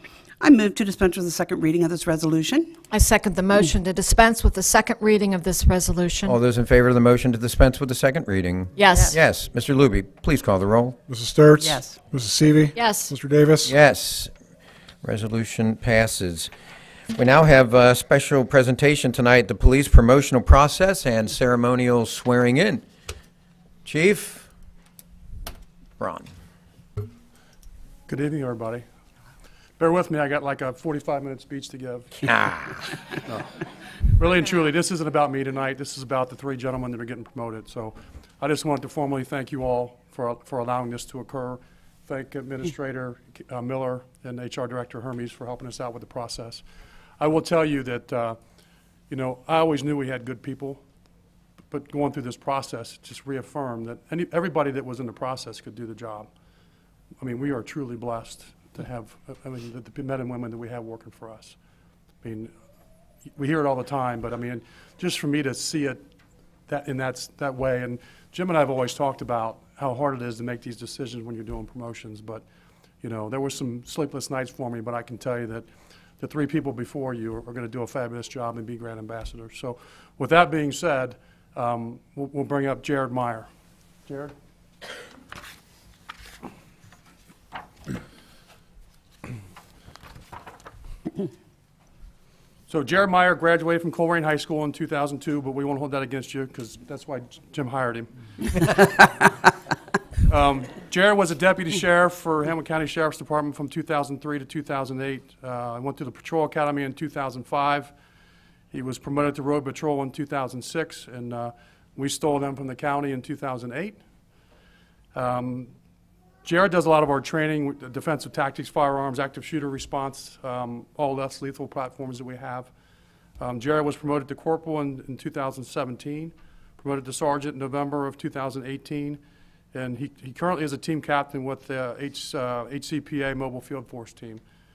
I move to dispense with the second reading of this resolution. I second the motion to dispense with the second reading of this resolution. All those in favor of the motion to dispense with the second reading? Yes. Yes. Mr. Luby, please call the roll. Mrs. Sturts? Yes. Mrs. Seavey? Yes. Mr. Davis? Yes. Resolution passes. We now have a special presentation tonight, the police promotional process and ceremonial swearing in. Chief Braun. Good evening, everybody. Bear with me, I got like a 45-minute speech to give. Ah, really and truly, this isn't about me tonight. This is about the three gentlemen that are getting promoted. So I just wanted to formally thank you all for, for allowing this to occur. Thank Administrator uh, Miller and HR Director Hermes for helping us out with the process. I will tell you that, uh, you know, I always knew we had good people, but going through this process just reaffirmed that any, everybody that was in the process could do the job. I mean, we are truly blessed to have, I mean, the, the men and women that we have working for us. I mean, we hear it all the time, but I mean, just for me to see it that, in that, that way, and Jim and I have always talked about how hard it is to make these decisions when you're doing promotions, but, you know, there were some sleepless nights for me, but I can tell you that the three people before you are, are gonna do a fabulous job and be grand ambassadors. So with that being said, um, we'll, we'll bring up Jared Meyer. Jared? So Jared Meyer graduated from Colerain High School in 2002, but we won't hold that against you because that's why Jim hired him. Um, Jared was a deputy sheriff for Hamilton County Sheriff's Department from 2003 to 2008. Uh, I went to the Patrol Academy in 2005. He was promoted to Road Patrol in 2006, and uh, we stole them from the county in 2008. Um, Jared does a lot of our training, defensive tactics, firearms, active shooter response, um, all less lethal platforms that we have. Um, Jared was promoted to corporal in, in 2017, promoted to sergeant in November of 2018, and he, he currently is a team captain with the H, uh, HCPA Mobile Field Force Team.